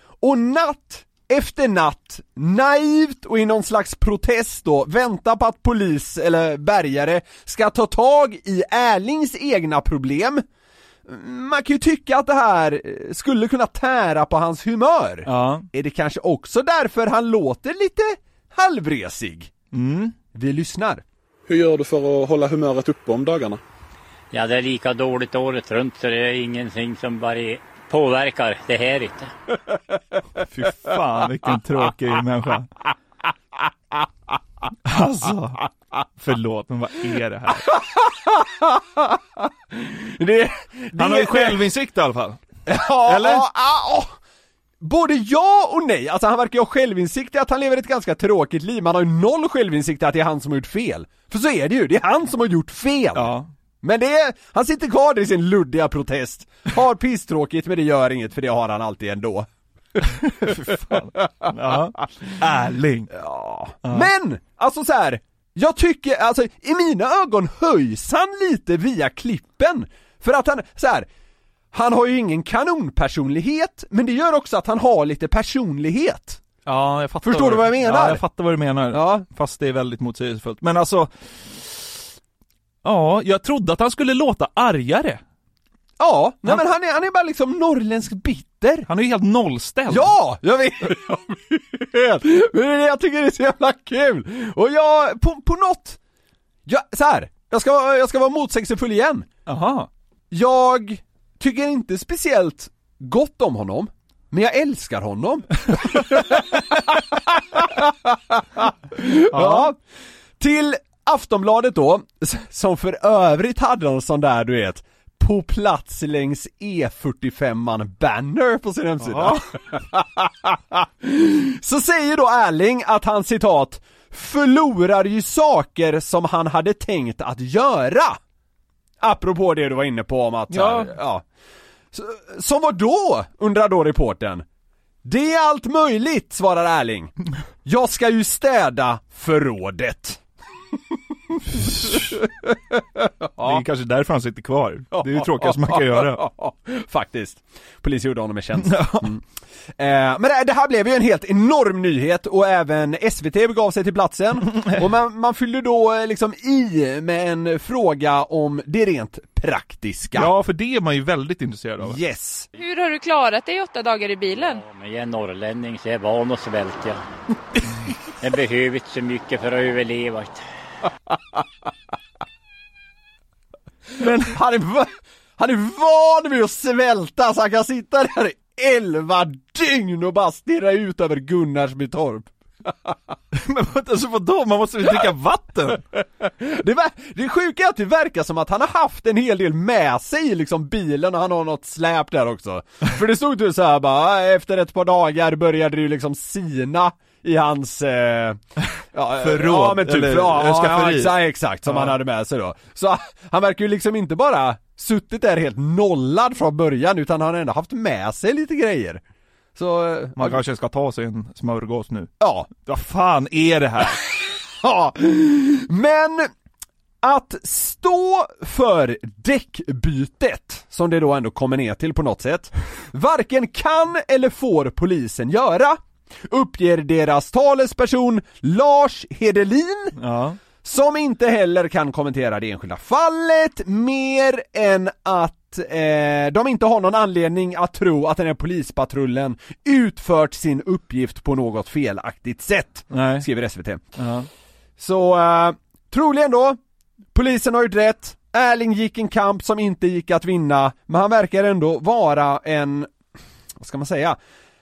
och natt efter natt, naivt och i någon slags protest då, vänta på att polis eller bärgare ska ta tag i Erlings egna problem. Man kan ju tycka att det här eh, skulle kunna tära på hans humör. Ja. Är det kanske också därför han låter lite halvresig? Mm, Vi lyssnar. Hur gör du för att hålla humöret uppe om dagarna? Ja, det är lika dåligt året runt så det är ingenting som bara påverkar det här inte. Fy fan vilken tråkig människa. Alltså, förlåt men vad är det här? Det, det, Han har ju självinsikt i alla fall. Ja, Eller? Ja, ja, ja. Både ja och nej, alltså han verkar ju ha självinsikt i att han lever ett ganska tråkigt liv, man har ju noll självinsikt i att det är han som har gjort fel. För så är det ju, det är han som har gjort fel! Ja. Men det är, han sitter kvar där i sin luddiga protest, har pisstråkigt men det gör inget för det har han alltid ändå. ja. Ärling. Men! Alltså så här. jag tycker, alltså i mina ögon höjs han lite via klippen. För att han, så här. han har ju ingen kanonpersonlighet, men det gör också att han har lite personlighet. Ja, jag fattar Förstår du vad jag menar? Ja, jag fattar vad du menar. Ja. Fast det är väldigt motsägelsefullt. Men alltså, ja, jag trodde att han skulle låta argare. Ja, nej Han- men han är, han är bara liksom norrländsk bitter. Han är ju helt nollställd. Ja, jag vet! Jag vet! Men det är det jag tycker det är så jävla kul! Och jag, på, på något... Jag, så här, jag ska, vara- jag ska vara motsägelsefull igen. Aha. Jag tycker inte speciellt gott om honom. Men jag älskar honom! ja. Till Aftonbladet då, s- som för övrigt hade en sån där du vet, på plats längs E45an banner på sin hemsida. Så säger då Erling att han citat Förlorar ju saker som han hade tänkt att göra! Apropå det du var inne på om att så Ja. här, ja. S- Som var då? undrar då reportern. Det är allt möjligt, svarar Erling. Jag ska ju städa förrådet. Det är kanske därför han sitter kvar. Det är ju tråkigast man kan göra. Faktiskt. Polis gjorde honom en tjänst. Mm. Eh, men det, det här blev ju en helt enorm nyhet och även SVT begav sig till platsen. Och man, man fyllde då eh, liksom i med en fråga om det rent praktiska. Ja, för det är man ju väldigt intresserad av. Yes. Hur har du klarat dig åtta dagar i bilen? Ja, men jag är norrlänning så jag är van att svälta. Jag behöver inte så mycket för att överleva. Han är, va- han är van vid att svälta så han kan sitta där i 11 dygn och bara stirra ut över Gunnarsbytorp. Men vänta, alltså vadå? Man måste väl dricka vatten? Det, ver- det sjuka är att det verkar som att han har haft en hel del med sig i liksom bilen och han har något släp där också. För det stod ju så här bara, "Ah, efter ett par dagar började det ju liksom sina i hans... Eh, ja, Förråd, Ja men typ, eller ja, ja, skafferi. exakt, exakt, som han hade med sig då. Så han verkar ju liksom inte bara suttit där helt nollad från början utan han har ändå haft med sig lite grejer. Så, eh, Man kanske ska ta sig en smörgås nu. ja. Vad fan är det här? Ja, men att stå för däckbytet, som det då ändå kommer ner till på något sätt, varken kan eller får polisen göra, uppger deras talesperson Lars Hedelin, Ja. som inte heller kan kommentera det enskilda fallet mer än att eh, de inte har någon anledning att tro att den här polispatrullen utfört sin uppgift på något felaktigt sätt, Nej. skriver SVT. Ja. Så eh, troligen då, polisen har gjort rätt, Erling gick en kamp som inte gick att vinna, men han verkar ändå vara en, vad ska man säga,